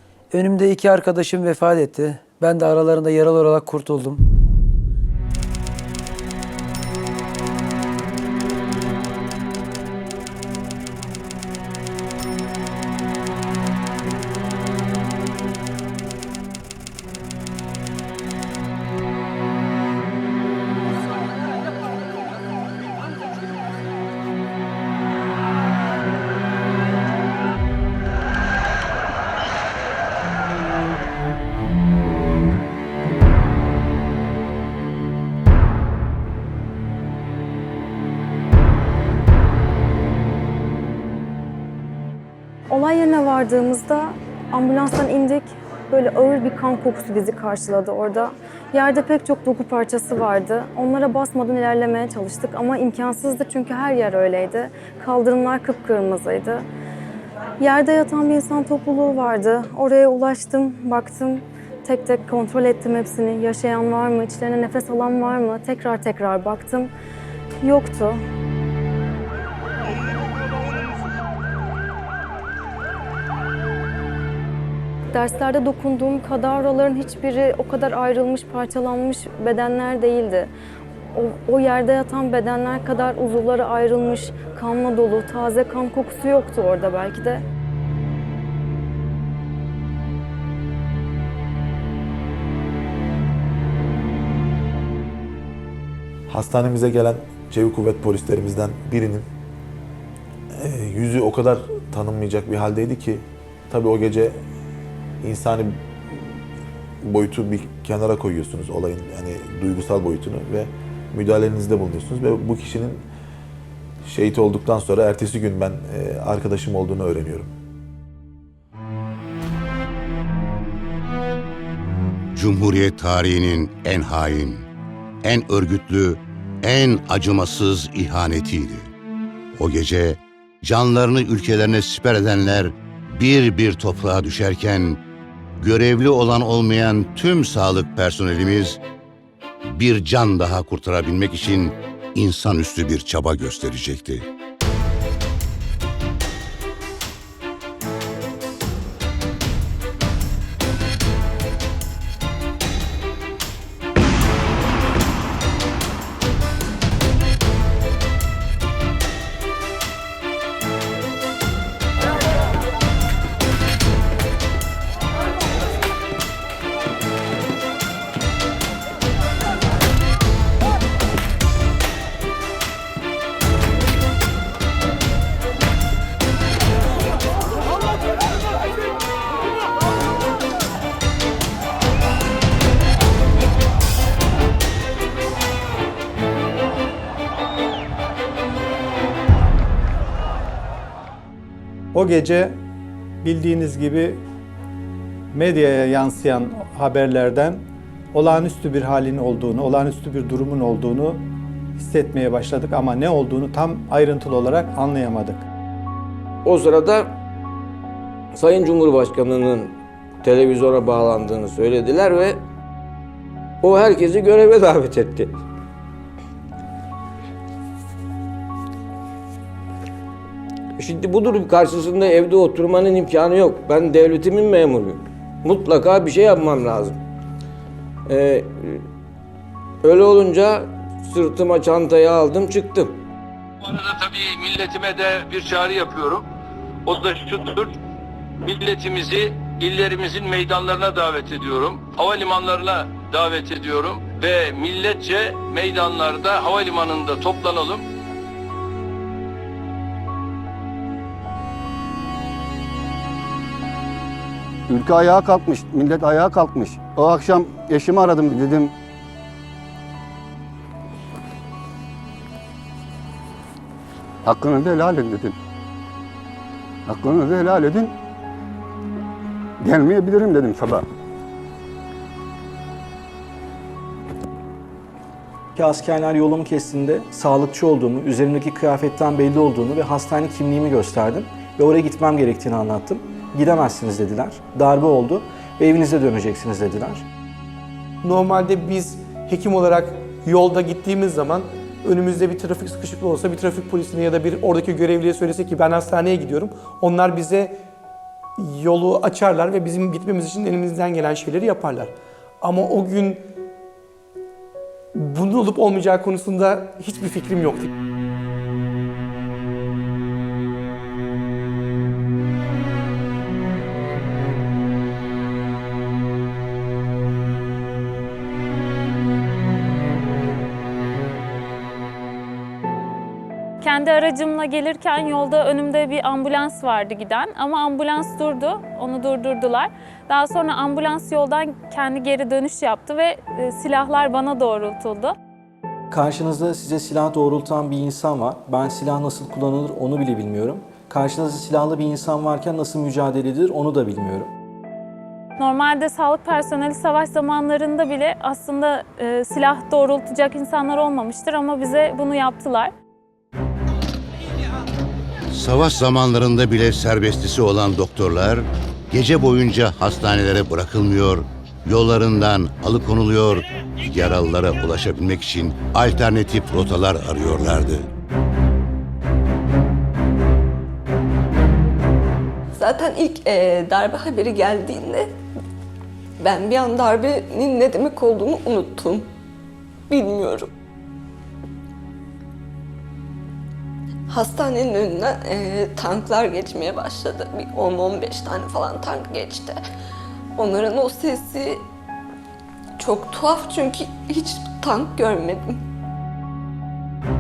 Önümde iki arkadaşım vefat etti. Ben de aralarında yaralı olarak kurtuldum. Vardığımızda ambulanstan indik. Böyle ağır bir kan kokusu bizi karşıladı orada. Yerde pek çok doku parçası vardı. Onlara basmadan ilerlemeye çalıştık ama imkansızdı çünkü her yer öyleydi. Kaldırımlar kıpkırmızıydı. Yerde yatan bir insan topluluğu vardı. Oraya ulaştım, baktım. Tek tek kontrol ettim hepsini. Yaşayan var mı, içlerine nefes alan var mı? Tekrar tekrar baktım. Yoktu. Derslerde dokunduğum kadavraların hiçbiri o kadar ayrılmış, parçalanmış bedenler değildi. O, o yerde yatan bedenler kadar uzuvları ayrılmış, kanla dolu, taze kan kokusu yoktu orada belki de. Hastanemize gelen çevik kuvvet polislerimizden birinin e, yüzü o kadar tanınmayacak bir haldeydi ki tabii o gece insani boyutu bir kenara koyuyorsunuz olayın hani duygusal boyutunu ve müdahalenizde bulunuyorsunuz ve bu kişinin şehit olduktan sonra ertesi gün ben e, arkadaşım olduğunu öğreniyorum. Cumhuriyet tarihinin en hain, en örgütlü, en acımasız ihanetiydi. O gece canlarını ülkelerine siper edenler bir bir toprağa düşerken görevli olan olmayan tüm sağlık personelimiz bir can daha kurtarabilmek için insanüstü bir çaba gösterecekti. O gece bildiğiniz gibi medyaya yansıyan haberlerden olağanüstü bir halin olduğunu, olağanüstü bir durumun olduğunu hissetmeye başladık ama ne olduğunu tam ayrıntılı olarak anlayamadık. O sırada Sayın Cumhurbaşkanı'nın televizyona bağlandığını söylediler ve o herkesi göreve davet etti. Şimdi bu durum karşısında evde oturmanın imkanı yok. Ben devletimin memuruyum. Mutlaka bir şey yapmam lazım. Ee, öyle olunca sırtıma çantayı aldım çıktım. Bu arada tabii milletime de bir çağrı yapıyorum. O da şudur. Milletimizi illerimizin meydanlarına davet ediyorum. Havalimanlarına davet ediyorum. Ve milletçe meydanlarda, havalimanında toplanalım. Ülke ayağa kalkmış, millet ayağa kalkmış. O akşam eşimi aradım dedim. Hakkınızı helal edin dedim. Hakkınızı helal edin. Gelmeyebilirim dedim sabah. Ki askerler yolumu kestiğinde sağlıkçı olduğumu, üzerimdeki kıyafetten belli olduğunu ve hastane kimliğimi gösterdim. Ve oraya gitmem gerektiğini anlattım. Gidemezsiniz dediler. Darbe oldu ve evinize döneceksiniz dediler. Normalde biz hekim olarak yolda gittiğimiz zaman önümüzde bir trafik sıkışıklığı olsa bir trafik polisine ya da bir oradaki görevliye söylesek ki ben hastaneye gidiyorum. Onlar bize yolu açarlar ve bizim gitmemiz için elimizden gelen şeyleri yaparlar. Ama o gün bunun olup olmayacağı konusunda hiçbir fikrim yoktu. Kendi aracımla gelirken yolda önümde bir ambulans vardı giden ama ambulans durdu. Onu durdurdular. Daha sonra ambulans yoldan kendi geri dönüş yaptı ve e, silahlar bana doğrultuldu. Karşınızda size silah doğrultan bir insan var. Ben silah nasıl kullanılır onu bile bilmiyorum. Karşınızda silahlı bir insan varken nasıl mücadele edilir onu da bilmiyorum. Normalde sağlık personeli savaş zamanlarında bile aslında e, silah doğrultacak insanlar olmamıştır ama bize bunu yaptılar. Savaş zamanlarında bile serbestisi olan doktorlar gece boyunca hastanelere bırakılmıyor, yollarından alıkonuluyor, yaralılara ulaşabilmek için alternatif rotalar arıyorlardı. Zaten ilk e, darbe haberi geldiğinde ben bir an darbenin ne demek olduğunu unuttum. Bilmiyorum. Hastanenin önünden e, tanklar geçmeye başladı. Bir 10-15 tane falan tank geçti. Onların o sesi çok tuhaf çünkü hiç tank görmedim.